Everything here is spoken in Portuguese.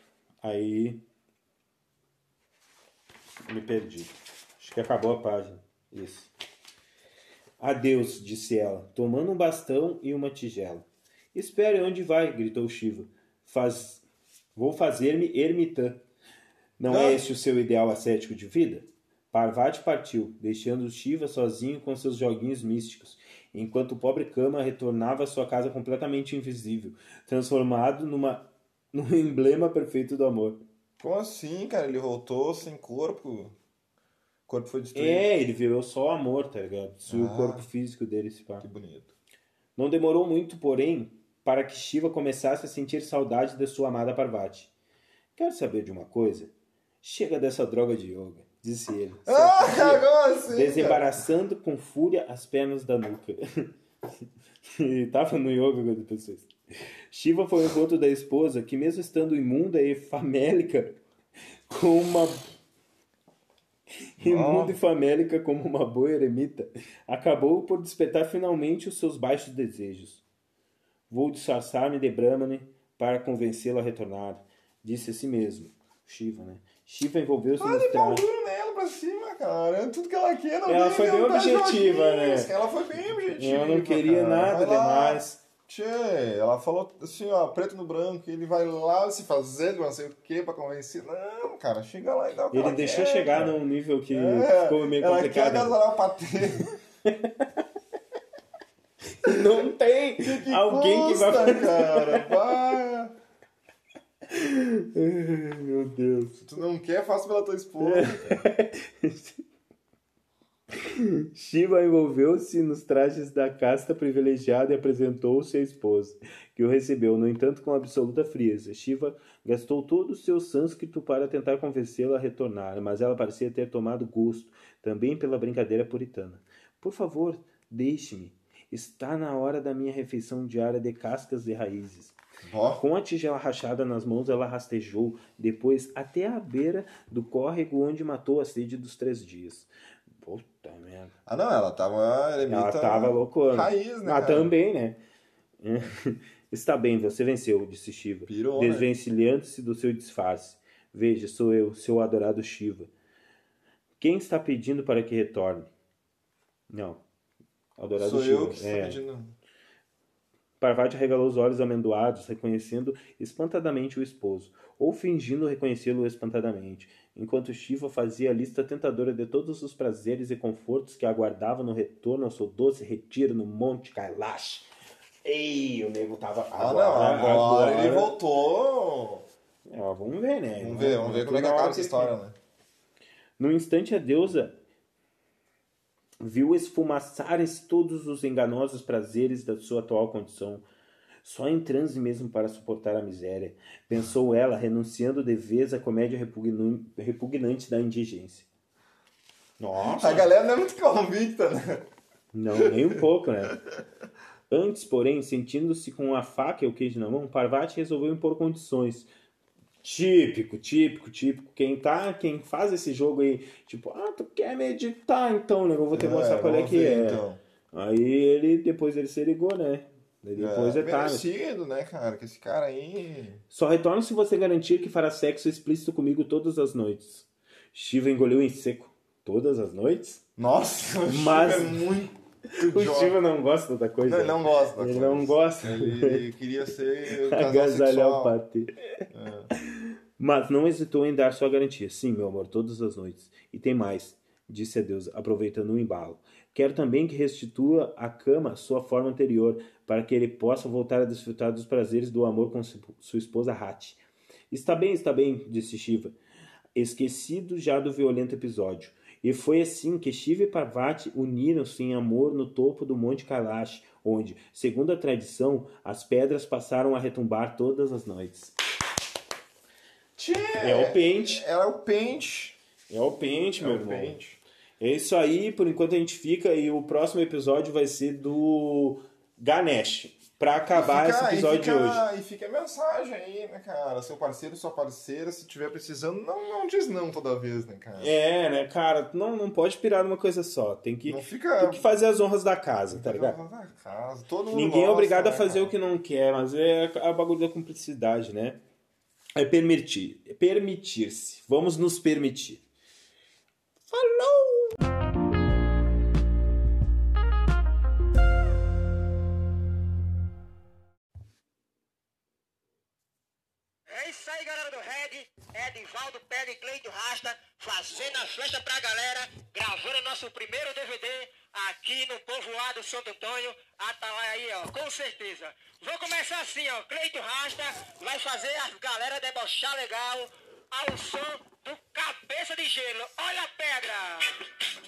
aí. Me perdi. Acho que acabou a página. Isso. Adeus, disse ela, tomando um bastão e uma tigela. Espere, onde vai? gritou Shiva. Faz... Vou fazer-me ermitã. Não Ah. é esse o seu ideal ascético de vida? Parvati partiu, deixando Shiva sozinho com seus joguinhos místicos, enquanto o pobre Kama retornava à sua casa completamente invisível, transformado numa, num emblema perfeito do amor. Como assim, cara? Ele voltou sem corpo. O corpo foi destruído. É, ele virou só amor, tá ligado? Destruiu Ah. o corpo físico dele, se pá. Que bonito. Não demorou muito, porém, para que Shiva começasse a sentir saudade da sua amada Parvati. Quero saber de uma coisa? Chega dessa droga de yoga, disse ele. Ah, Certo dia, como assim? cara? desembaraçando com fúria as pernas da nuca. e tava no yoga quando pensou isso. Shiva foi ao encontro da esposa, que mesmo estando imunda e famélica, com uma... Imunda e famélica como uma boa eremita, acabou por despertar finalmente os seus baixos desejos. Vou disfarçar-me de Brahmane para convencê-la a retornar, disse a si mesmo. Shiva, né? Shiva envolveu-se Ah, nos de pau trajes. duro nela pra cima, cara. É Tudo que ela quer, não um Ela vem foi bem inventar objetiva, joguinhos. né? Ela foi bem objetiva. Eu não queria cara. nada Vai lá. demais. Tchê, ela falou assim, ó, preto no branco, e ele vai lá se fazer de não sei o que pra convencer. Não, cara, chega lá e dá o que Ele ela deixou quer, chegar cara. num nível que É, ficou meio ela quer complicado. agasalhar o patê. Não tem Que alguém custa, que vai. cara. Pá. Ai, Meu Deus. Se tu não quer, faça pela tua esposa. É. Shiva envolveu-se nos trajes da casta privilegiada e apresentou-se à esposa, que o recebeu, no entanto, com absoluta frieza. Shiva gastou todo o seu sânscrito para tentar convencê-la a retornar, mas ela parecia ter tomado gosto, também pela brincadeira puritana. Por favor, deixe-me. Está na hora da minha refeição diária de cascas e raízes. Ó, Com a tigela rachada nas mãos, ela rastejou, depois até a beira do córrego onde matou a sede dos três dias. Puta merda. Ah, não, ela tava eremita. Ela tava loucona. Raiz, tá né? Ah, cara? também, né? Está bem, você venceu, disse Shiva, Pirou, né? desvencilhando-se do seu disfarce. Veja, sou eu, seu adorado Shiva. Quem está pedindo para que retorne? Não. Adorado Sou Shiva. eu que estou é. pedindo. Parvati regalou os olhos amendoados, reconhecendo espantadamente o esposo, ou fingindo reconhecê-lo espantadamente, enquanto Shiva fazia a lista tentadora de todos os prazeres e confortos que aguardava no retorno ao seu doce retiro no Monte Kailash. Ei, o nego tava. Ah, não, agora, ele voltou. É, vamos ver, né? Vamos ver, vamos ver como é que acaba essa história, né? Num instante, a deusa viu esfumaçarem-se todos os enganosos prazeres da sua atual condição. Só em transe mesmo para suportar a miséria, pensou ela, renunciando de vez à comédia repugnu- repugnante da indigência. A Nossa! galera não é muito convicta, né? Não, nem um pouco, né? Antes, porém, sentindo-se com a faca e o queijo na mão, Parvati resolveu impor condições. Típico, típico, típico. Quem tá, quem faz esse jogo aí, tipo, ah, tu quer meditar então, né? Eu vou te mostrar qual é vamos que ver, é. então. Aí ele, depois ele se ligou, né? Daí Depois é, tarde. merecido, né, cara? Que esse cara aí. Só retorno se você garantir que fará sexo explícito comigo todas as noites. Shiva engoliu em seco. Todas as noites? Nossa, o Chico Mas- é muito. O jovem. Shiva não gosta da coisa. Não, ele não gosta. Ele cara. não gosta. Ele, ele queria ser um casal agasalhar o sexual. É. patê. Mas não hesitou em dar sua garantia. Sim, meu amor, todas as noites. E tem mais, disse a deusa, aproveitando o embalo. Quero também que restitua à cama sua forma anterior, para que ele possa voltar a desfrutar dos prazeres do amor com su- sua esposa Hati. Está bem, está bem, disse Shiva, esquecido já do violento episódio. E foi assim que Shiva e Parvati uniram-se em amor no topo do Monte Kailash, onde, segundo a tradição, as pedras passaram a retumbar todas as noites. Tchê, É, o pente. Era o pente. É o pente, É meu o irmão. pente. É isso aí, por enquanto a gente fica e o próximo episódio vai ser do Ganesh, pra acabar Fica- esse episódio e fica, de hoje. E fica a mensagem aí, né, cara? Seu parceiro, sua parceira, se tiver precisando, não, não diz não toda vez, né, cara? É, né, cara, não, não pode pirar numa coisa só, tem que, Não tem fica. que fazer as honras da casa, tá ligado? Ah, casa, todo mundo Ninguém é gosta, obrigado a né, fazer cara? o que não quer, mas é a bagulho da cumplicidade, né? É permitir. É permitir-se. Vamos nos permitir. É isso aí. aí, galera do Red, Edivaldo, Pele, Cleito, Rasta, fazendo a festa pra galera, gravando nosso primeiro DVD aqui no povoado Santo Antônio, Atalaia aí, ó, com certeza. Vou começar assim, ó, Cleito Rasta vai fazer a galera debochar legal ao som do Cabeça de Gelo. Olha a pedra!